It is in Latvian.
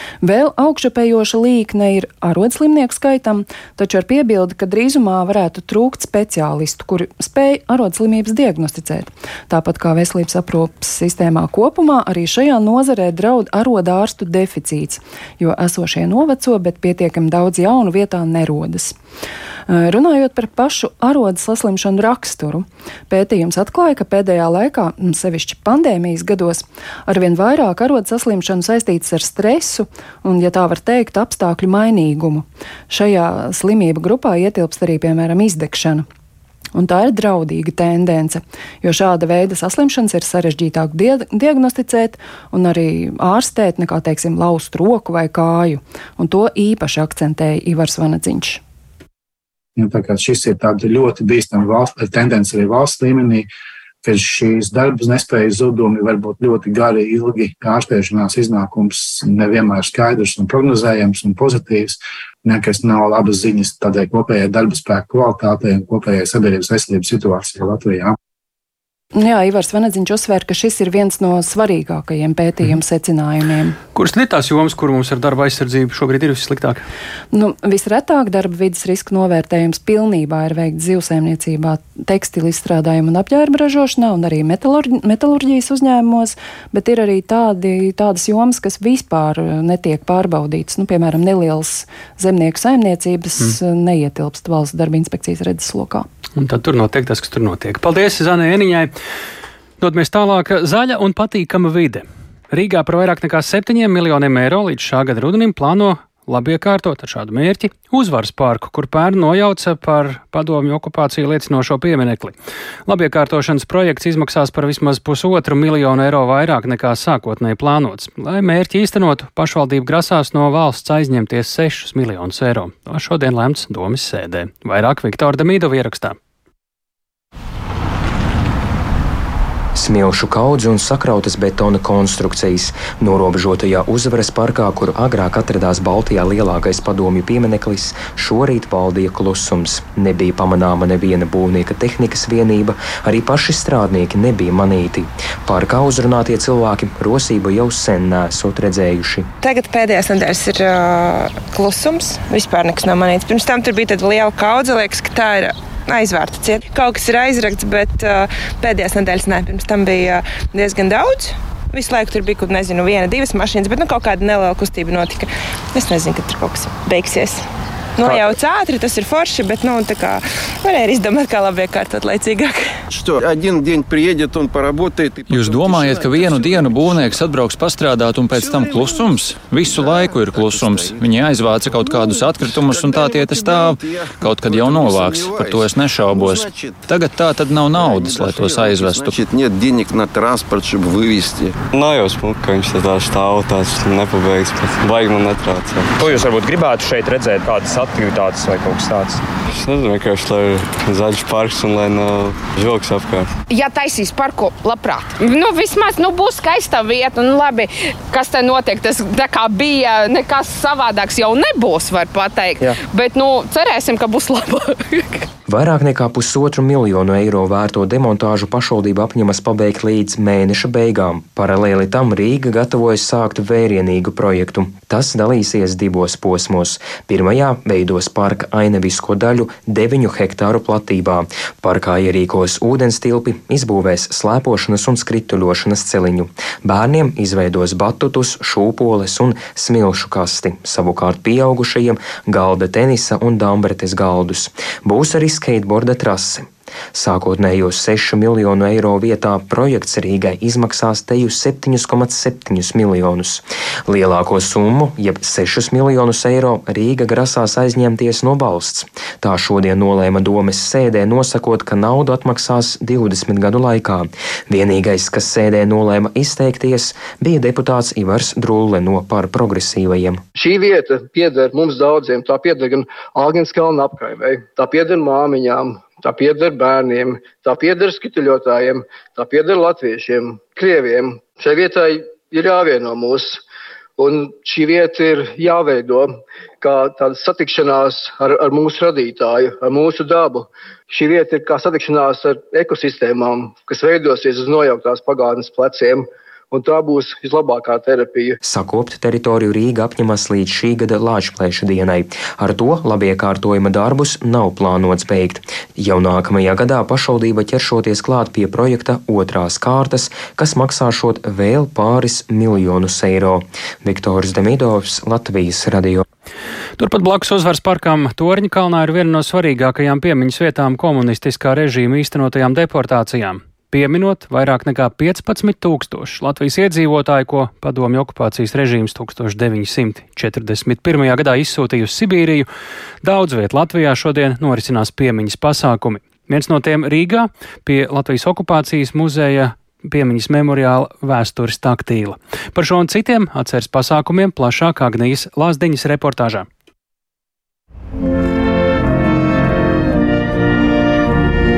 Vēl augšupējoša līkne ir arodslimnieku skaitam, taču ar piebildi, ka drīzumā varētu trūkt speciālistu, kuri spēj arodslimības diagnosticēt. Tāpat kā veselības aprūpas sistēmā kopumā, arī šajā nozarē draud arodārstu deficīts, jo esošie noveco, bet pietiekami daudz jaunu vietā nerodas. Runājot par pašu arodas saslimšanu raksturu, pētījums atklāja, ka pēdējā laikā, sevišķi pandēmijas gados, arvien vairāk arodas saslimšanu saistītas ar stresu un, ja tā var teikt, apstākļu mainīgumu. Šajā slimību grupā ietilpst arī, piemēram, izdegšana. Un tā ir draudīga tendence, jo šāda veida saslimšanas ir sarežģītāk diagnosticēt un arī ārstēt nekā, teiksim, laust roku vai kāju. Un to īpaši akcentēja Ivars Vanadziņš. Ja, šis ir ļoti bīstams tendence arī valsts līmenī, ka šīs darbas nespējas zudumi var būt ļoti gari, ilgi. Ārstēšanās iznākums nevienmēr skaidrs un prognozējams un pozitīvs nekas nav labas ziņas tādai kopējai darba spēka kvalitātei un kopējai sabiedrības veselības situācijai Latvijā. Jā, Ivars Venedziņš uzsver, ka šis ir viens no svarīgākajiem pētījuma mm. secinājumiem. Kuras ir tās jomas, kur mums ar darba aizsardzību šobrīd ir vissliktāk? Nu, visretāk darba vidas riska novērtējums pilnībā ir veikts zivsēmniecībā, tekstilu izstrādājumu un apģērba ražošanā un arī metalurģi, metalurģijas uzņēmumos, bet ir arī tādi, tādas jomas, kas vispār netiek pārbaudītas. Nu, piemēram, nelielas zemnieku saimniecības mm. neietilpst valsts darba inspekcijas redzeslokā. Un tad tur notiek tas, kas tur notiek. Paldies Zanai Eniņai! Dodamies tālāk. Zaļa un patīkama vide. Rīgā par vairāk nekā 7 miljoniem eiro līdz šā gada rudenim plāno labi iekārtot ar šādu mērķi uzvaras parku, kur pērn nojauca par padomju okupāciju liecinošo pieminekli. Labiekārtošanas projekts izmaksās par vismaz pusotru miljonu eiro vairāk nekā sākotnēji plānots. Lai mērķi īstenotu, pašvaldība grasās no valsts aizņemties 6 miljonus eiro. To šodien lemts domas sēdē. Vairāk Viktora Damīdova ierakstā. Smilšu kaudzi un sakrautas betona konstrukcijas. Norobežotajā uzvaras parkā, kur agrāk atradās Baltijā lielākais padomju piemineklis, šorīt valdīja klusums. Nebija pamanāma neviena būvnieka tehnikas vienība, arī paši strādnieki nebija manīti. Parkā uzrunātie cilvēki rosību jau sen nesot redzējuši. Tagad pēdējās nedēļas ir uh, klusums, vispār nekas nav manīts. Pirms tam tur bija tāda liela kaudze, liekas, ka tā ir aizvērta ciet. Kaut kas ir aizrakts, bet uh, pēdējās nedēļas nē, pirms tam bija uh, diezgan daudz. Visu laiku tur bija kaut nezinu, viena, divas mašīnas, bet nu, kaut kāda neliela kustība notika. Es nezinu, kad tur kaut kas beigsies. Nojauc ātri, tas ir forši, bet nu, varēja izdomāt, kā labi iekārtot laicīgāk. Jūs domājat, ka vienu dienu būvnieks atbrauks pastrādāt, un pēc tam klusums? Visu laiku ir klusums. Viņi aizvāca kaut kādus atkritumus, un tā tie te stāv. Kaut kad jau novāks, par to es nešaubos. Tagad tā tad nav naudas, lai tos aizvestu. Nav jau smuka, ka viņš tā stāv, tāds nepabeigts, bet baigi man netraucē. Ko jūs varbūt gribētu šeit redzēt, kādas aktivitātes vai kaut kas tāds? Es nezinu, vienkārši lai ir zaļš parks un lai nav žoks apkārt. Ja taisīs parku, labprāt. Nu, vismaz nu, būs skaista vieta un labi, kas te notiek. Tas kā bija, nekas savādāks jau nebūs, var pateikt. Jā. Bet nu, cerēsim, ka būs labāk. Vairāk nekā pusotru miljonu eiro vērto demontāžu pašvaldība apņemas pabeigt līdz mēneša beigām. Paralēli tam Rīga gatavojas sākt vērienīgu projektu. Tas dalīsies divos posmos. Pirmajā veidos parka ainevisko daļu 9 hektāru platībā. Parkā ierīkos ūdens tilpi, izbūvēs slēpošanas un skrituļošanas celiņu. Bērniem izveidos batutus, šūpoles un smilšu kasti, savukārt pieaugušajiem galda tenisa un dambretes galdus. Būs arī skateboarda trase. Sākotnējos 6 miljonu eiro vietā projekts Rīgai izmaksās teju 7,7 miljonus. Lielāko summu, jeb 6 miljonus eiro, Rīga grasās aizņemties no valsts. Tā šodien nolēma domes sēdē nosakot, ka naudu atmaksās 20 gadu laikā. Vienīgais, kas sēdē nolēma izteikties, bija deputāts Ivars Drulle no par progresīvajiem. Šī vieta pieder mums daudziem. Tā pieder gan Algins Kalna apkaimei, tā pieder māmiņām, tā pieder bērniem, tā pieder skituļotājiem, tā pieder latviešiem, krieviem. Šai vietai ir jāvieno mūs, un šī vieta ir jāveido kā tāda satikšanās ar, ar mūsu radītāju, ar mūsu dabu. Šī vieta ir kā satikšanās ar ekosistēmām, kas veidosies uz nojauktās pagātnes pleciem un tā būs vislabākā terapija. Sakopt teritoriju Rīga apņemas līdz šī gada Lāčplēša dienai. Ar to labiekārtojuma darbus nav plānots beigt. Jau nākamajā gadā pašvaldība ķeršoties klāt pie projekta otrās kārtas, kas maksāšot vēl pāris miljonus eiro. Viktors Demidovs, Latvijas radio. Turpat blakus uzvaras parkam Torņa kalnā ir viena no svarīgākajām piemiņas vietām komunistiskā režīma īstenotajām deportācijām pieminot vairāk nekā 15 tūkstoši Latvijas iedzīvotāju, ko padomju okupācijas režīms 1941. gadā izsūtīja uz Sibīriju. Daudz viet Latvijā šodien norisinās piemiņas pasākumi. Viens no tiem Rīgā pie Latvijas okupācijas muzeja piemiņas memoriāla vēstures taktīla. Par šo un citiem atceres pasākumiem plašāk Agnijas Lāsdiņas reportāžā.